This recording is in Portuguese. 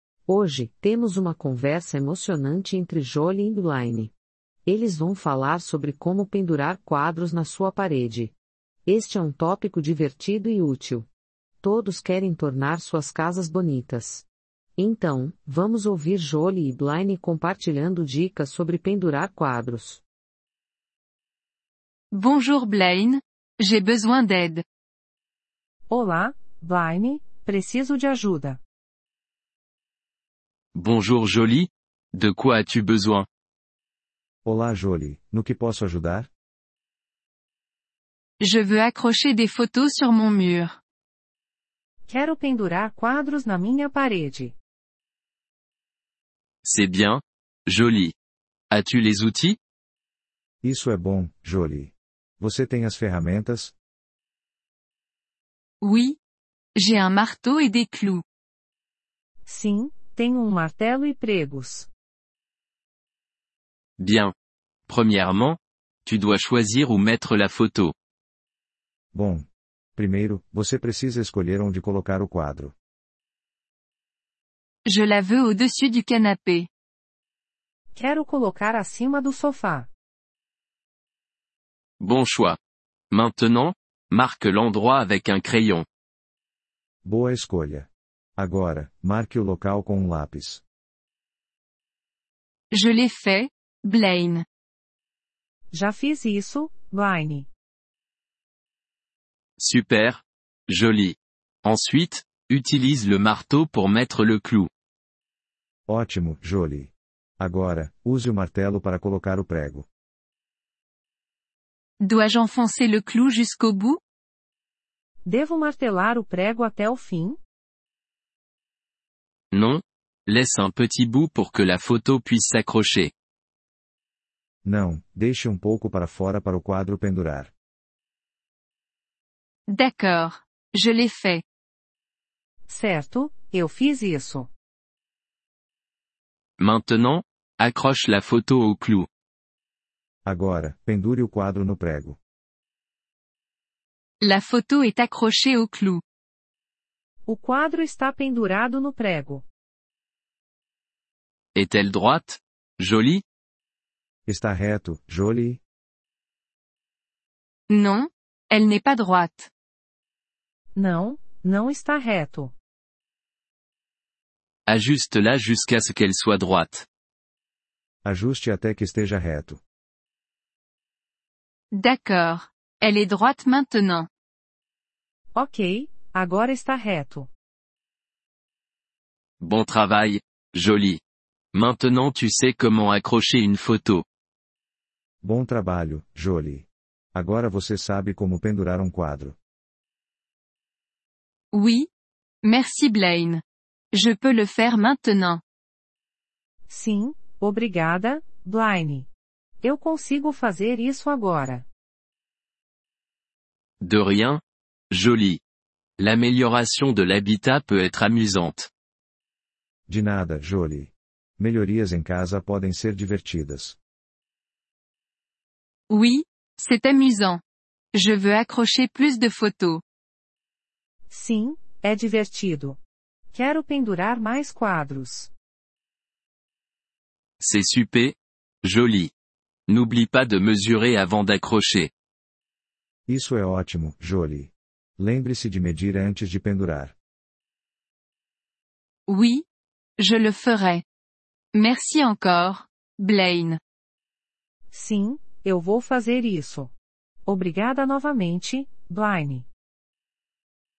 Hoje, temos uma conversa emocionante entre Jolie e Elaine. Eles vão falar sobre como pendurar quadros na sua parede. Este é um tópico divertido e útil. Todos querem tornar suas casas bonitas. Então, vamos ouvir Jolie e Elaine compartilhando dicas sobre pendurar quadros. Bonjour Blaine, j'ai besoin d'aide. Olá, Blaine, preciso de ajuda. Bonjour Jolie. De quoi as-tu besoin Olá Jolie, no que posso ajudar? Je veux accrocher des photos sur mon mur. Quero pendurar quadros na minha parede. C'est bien. Jolie. As-tu les outils Isso é bom, Jolie. Você tem as ferramentas? Oui. J'ai un marteau et des clous. Sim, tenho um martelo e pregos. Bien. Premièrement, tu dois choisir où mettre la photo. Bom. Primeiro, você precisa escolher onde colocar o quadro. Je la veux au-dessus du canapé. Quero colocar acima do sofá. Bon choix. Maintenant, marque l'endroit avec un crayon. Boa escolha. Agora, marque o local com um lápis. Je l'ai fait, Blaine. Já fiz isso, Blaine. Super. Jolie. Ensuite, utilise le marteau pour mettre le clou. Ótimo, Jolie. Agora, use o martelo para colocar o prego. Dois-je enfoncer le clou jusqu'au bout Devo martelar o prego até o fim? Non. Laisse un petit bout pour que la photo puisse s'accrocher. Não, deixe um pouco para fora para o quadro pendurar. D'accord. Je l'ai fait. Certo, eu fiz isso. Maintenant, accroche la photo au clou. Agora, pendure o quadro no prego. La photo est accrochée au clou. O quadro está pendurado no prego. Est-elle droite Jolie Está reto, Jolie? Non, elle n'est pas droite. Não, não está reto. Ajuste-la jusqu'à ce qu'elle soit droite. Ajuste até que esteja reto. D'accord. Elle est droite maintenant. Ok, agora está reto. Bon travail, Jolie. Maintenant tu sais comment accrocher une photo. Bom trabalho, Jolie. Agora você sabe como pendurar um quadro. Oui. Merci Blaine. Je peux le faire maintenant. Sim, obrigada, Blaine. Eu consigo fazer isso agora. De rien. Jolie. L'amélioration de l'habitat peut être amusante. De nada, Jolie. Melhorias em casa podem ser divertidas. Oui, c'est amusant. Je veux accrocher plus de photos. Sim, é divertido. Quero pendurar mais quadros. C'est super. Jolie. N'oublie pas de mesurer avant d'accrocher. Isso é ótimo, Jolie. Lembre-se de medir antes de pendurar. Oui. Je le ferai. Merci encore, Blaine. Sim, eu vou fazer isso. Obrigada novamente, Blaine.